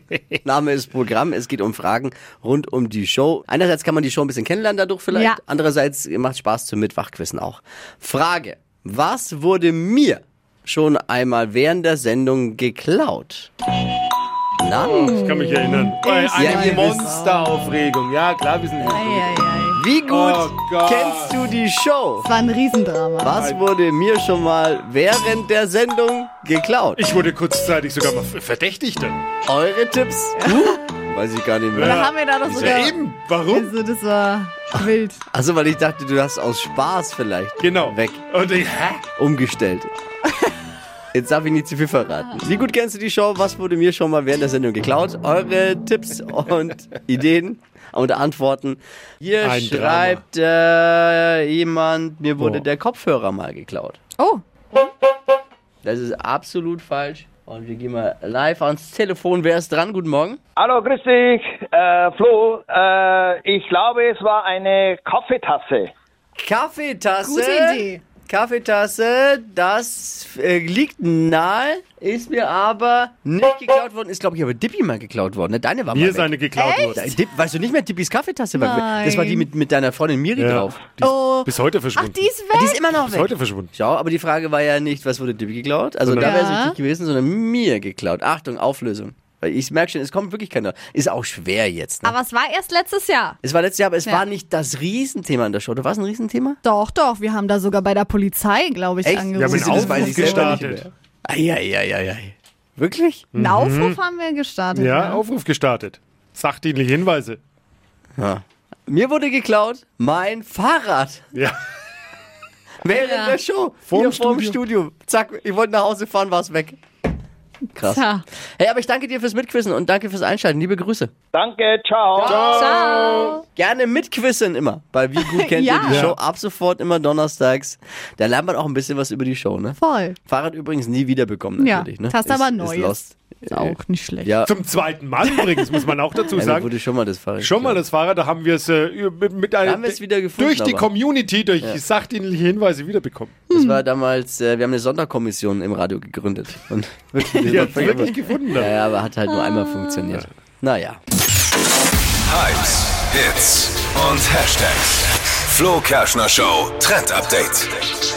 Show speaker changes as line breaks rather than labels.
Name ist Programm. Es geht um Fragen rund um die Show. Einerseits kann man die Show ein bisschen kennenlernen dadurch vielleicht.
Ja.
Andererseits macht Spaß zum Mitwachquissen auch. Frage. Was wurde mir schon einmal während der Sendung geklaut? Na?
Ich kann mich erinnern. Bei
Ja,
einer
ihr
Monsteraufregung. Ja, klar, wir sind.
Eieiei.
Wie gut
Oh
kennst du die Show?
Das war ein Riesendrama.
Was wurde mir schon mal während der Sendung geklaut?
Ich wurde kurzzeitig sogar mal verdächtigt. dann.
Eure Tipps? Du? Weiß ich gar nicht
Da
mehr.
haben wir da doch
Ja,
sogar.
eben. Warum?
Also, das war wild.
Also, weil ich dachte, du hast aus Spaß vielleicht
Genau.
weg
Und ich, hä?
umgestellt. Jetzt darf ich nicht zu viel verraten. Wie gut kennst du die Show? Was wurde mir schon mal während der Sendung geklaut? Eure Tipps und Ideen und Antworten. Hier
Ein
schreibt äh, jemand, mir wurde
Oh.
der Kopfhörer mal geklaut.
Oh,
Das ist absolut falsch. Und wir gehen mal live ans Telefon. Wer ist dran? Guten Morgen.
Hallo, grüß dich, äh, Flo. Äh, ich glaube, es war eine Kaffeetasse.
Kaffeetasse.
gute Idee.
Kaffeetasse, das äh, liegt nahe, ist mir aber nicht geklaut worden. Ist, glaube ich, aber Dippy mal geklaut worden. Ne? Deine war
Mir
mal
ist
weg.
eine geklaut worden.
Weißt du nicht mehr, Dippys Kaffeetasse war weg. Das war die
Nein.
mit, mit deiner Freundin Miri
Ja.
drauf.
Die ist
Oh.
bis heute
ach,
verschwunden.
die ist
Die
weg.
ist immer noch
bis
weg.
heute verschwunden.
Schau, aber die Frage war ja nicht, was wurde Dippy geklaut? Also
Sondern-
da wäre es
Ja.
richtig gewesen, sondern mir geklaut. Achtung, Auflösung. Weil ich merke schon, es kommt wirklich keiner. Ist auch schwer jetzt. Ne?
Aber es war erst letztes Jahr.
es war letztes Jahr, aber es
Ja.
war nicht das Riesenthema in der Show. Oder war es ein Riesenthema?
Doch, doch. Wir haben da sogar bei der Polizei, glaube ich,
Echt?
angerufen.
Wir haben
du,
einen Aufruf gestartet.
Eieieiei. Wirklich?
Einen Aufruf haben wir gestartet.
Ja,
ja.
Aufruf gestartet. Sachdienliche Hinweise.
Mir wurde geklaut mein Fahrrad.
Ja.
Während
Ja.
der Show.
Vorm
vorm Studio. Zack, ich wollte nach Hause fahren, war es weg. Krass.
Tja.
Hey, aber ich danke dir fürs Mitquissen und danke fürs Einschalten. Liebe Grüße.
Danke, ciao.
Ciao.
Gerne mitquissen immer. Bei Wie gut kennt
Ja.
ihr die
Ja.
Show? Ab sofort immer donnerstags. Da lernt man auch ein bisschen was über die Show, ne?
Voll.
Fahrrad übrigens nie wiederbekommen
Ja,
natürlich, ne?
hast aber
Ist- ist
Neues.
lost.
Ist auch nicht schlecht.
Ja,
Zum zweiten Mal übrigens, muss man auch dazu
ja da
sagen.
wurde schon mal das Fahrrad.
Schon mal das Fahrrad, da haben wir es äh, mit, mit einer,
haben wir es wieder gefunden,
durch die
aber.
Community, durch sachdienliche Hinweise wiederbekommen.
Das war damals, äh, wir haben eine Sonderkommission im Radio gegründet. Und wirklich,
Die hat wirklich gefunden.
Ja, ja, aber hat halt nur einmal funktioniert. Naja.
Hypes, Hits und Hashtags. Flo Kerschner Show Trend Update.